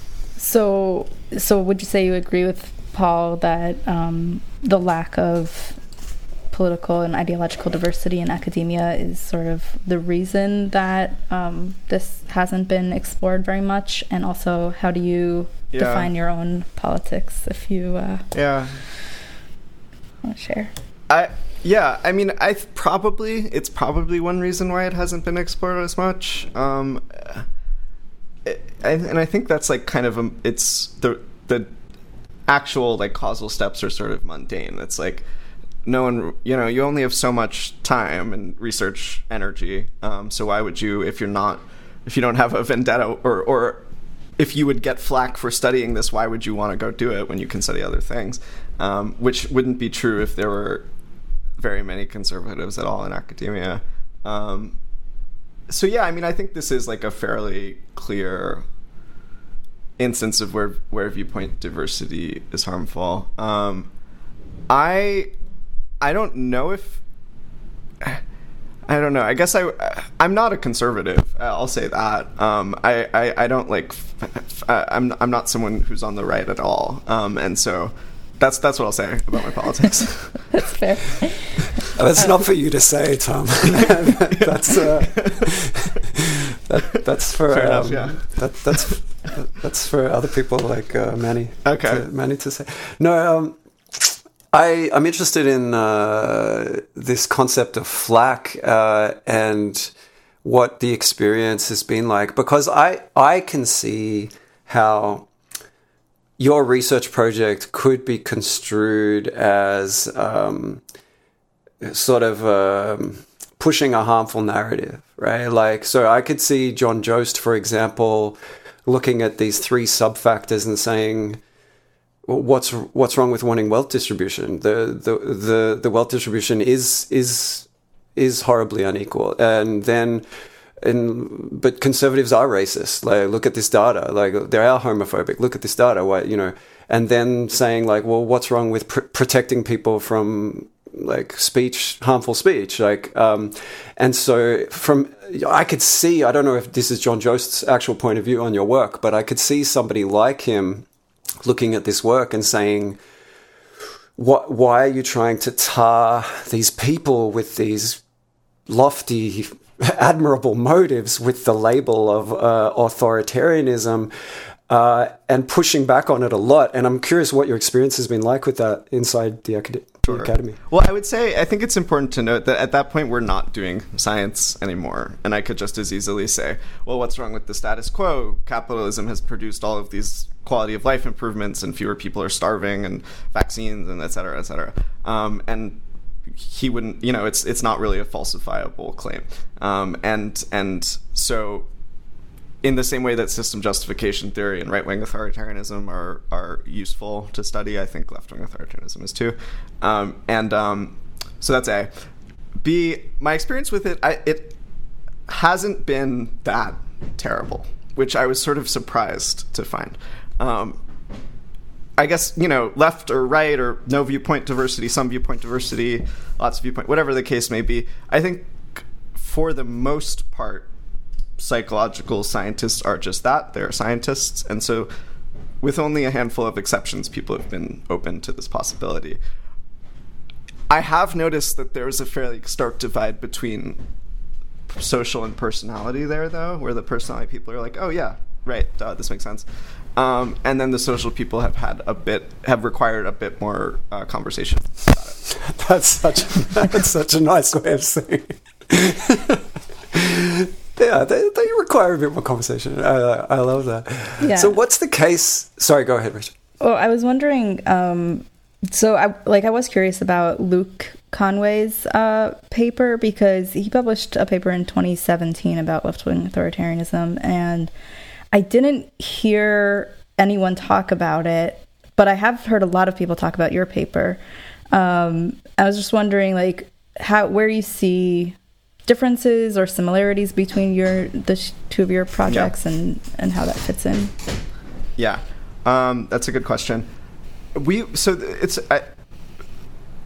So, so would you say you agree with Paul that um, the lack of political and ideological diversity in academia is sort of the reason that um, this hasn't been explored very much? And also, how do you Yeah. define your own politics if you uh, yeah want to share? I yeah, I mean, I probably it's probably one reason why it hasn't been explored as much. Um, I, and I think that's like kind of a, it's the the actual like causal steps are sort of mundane. It's like no one, you know, you only have so much time and research energy. Um, so why would you, if you're not, if you don't have a vendetta or or if you would get flack for studying this, why would you want to go do it when you can study other things? Um, which wouldn't be true if there were very many conservatives at all in academia. Um, so yeah, I mean, I think this is like a fairly clear instance of where where viewpoint diversity is harmful. Um, I I don't know if I don't know. I guess I I'm not a conservative. I'll say that. Um, I, I I don't like. f- f- uh, I'm I'm not someone who's on the right at all. Um, and so that's that's what I'll say about my politics. That's fair. That's not for you to say, Tom. that's uh, that, that's for Fair enough, um, yeah. that, that's that's for other people like uh, Manny. Okay. to, Manny to say. No, um, I I'm interested in uh, this concept of flack uh, and what the experience has been like because I I can see how your research project could be construed as um, sort of um, pushing a harmful narrative, right? Like, so I could see John Jost, for example, looking at these three sub factors and saying, "What's what's wrong with wanting wealth distribution? The the the the wealth distribution is is is horribly unequal." And then. And, but conservatives are racist. Like, look at this data. Like, they are homophobic. Look at this data. Why, you know, and then saying like, well, what's wrong with pr- protecting people from like speech, harmful speech? Like, um, and so from I could see. I don't know if this is John Jost's actual point of view on your work, but I could see somebody like him looking at this work and saying, "What? Why are you trying to tar these people with these lofty?" admirable motives with the label of uh, authoritarianism uh, and pushing back on it a lot. And I'm curious what your experience has been like with that inside the, acad- the academy. Well, I would say I think it's important to note that at that point we're not doing science anymore, and I could just as easily say, "Well, what's wrong with the status quo? Capitalism has produced all of these quality of life improvements, and fewer people are starving, and vaccines, and et cetera, et cetera." Um, and he wouldn't, you know, it's it's not really a falsifiable claim, um, and and so in the same way that system justification theory and right wing authoritarianism are are useful to study, I think left wing authoritarianism is too. Um, and um, so that's A. B. My experience with it, I, it hasn't been that terrible, which I was sort of surprised to find. Um, I guess you know, left or right or no viewpoint diversity, some viewpoint diversity, lots of viewpoint, whatever the case may be. I think for the most part, psychological scientists are just that they're scientists and so with only a handful of exceptions, people have been open to this possibility. I have noticed that there is a fairly stark divide between social and personality there, though, where the personality people are like, "Oh yeah, right, duh, this makes sense," um, and then the social people have had a bit have required a bit more uh, conversation about it. That's such that's such a nice way of saying. It. yeah, they, they require a bit more conversation. I, I love that. Yeah. So, what's the case? Sorry, go ahead, Richard. Oh, I was wondering. Um, so, I like I was curious about Luke Conway's uh, paper because he published a paper in 2017 about left wing authoritarianism, and I didn't hear anyone talk about it, but I have heard a lot of people talk about your paper. Um, I was just wondering, like, how where you see differences or similarities between your the sh- two of your projects Yeah. and and how that fits in. Yeah, um, that's a good question. We so it's I,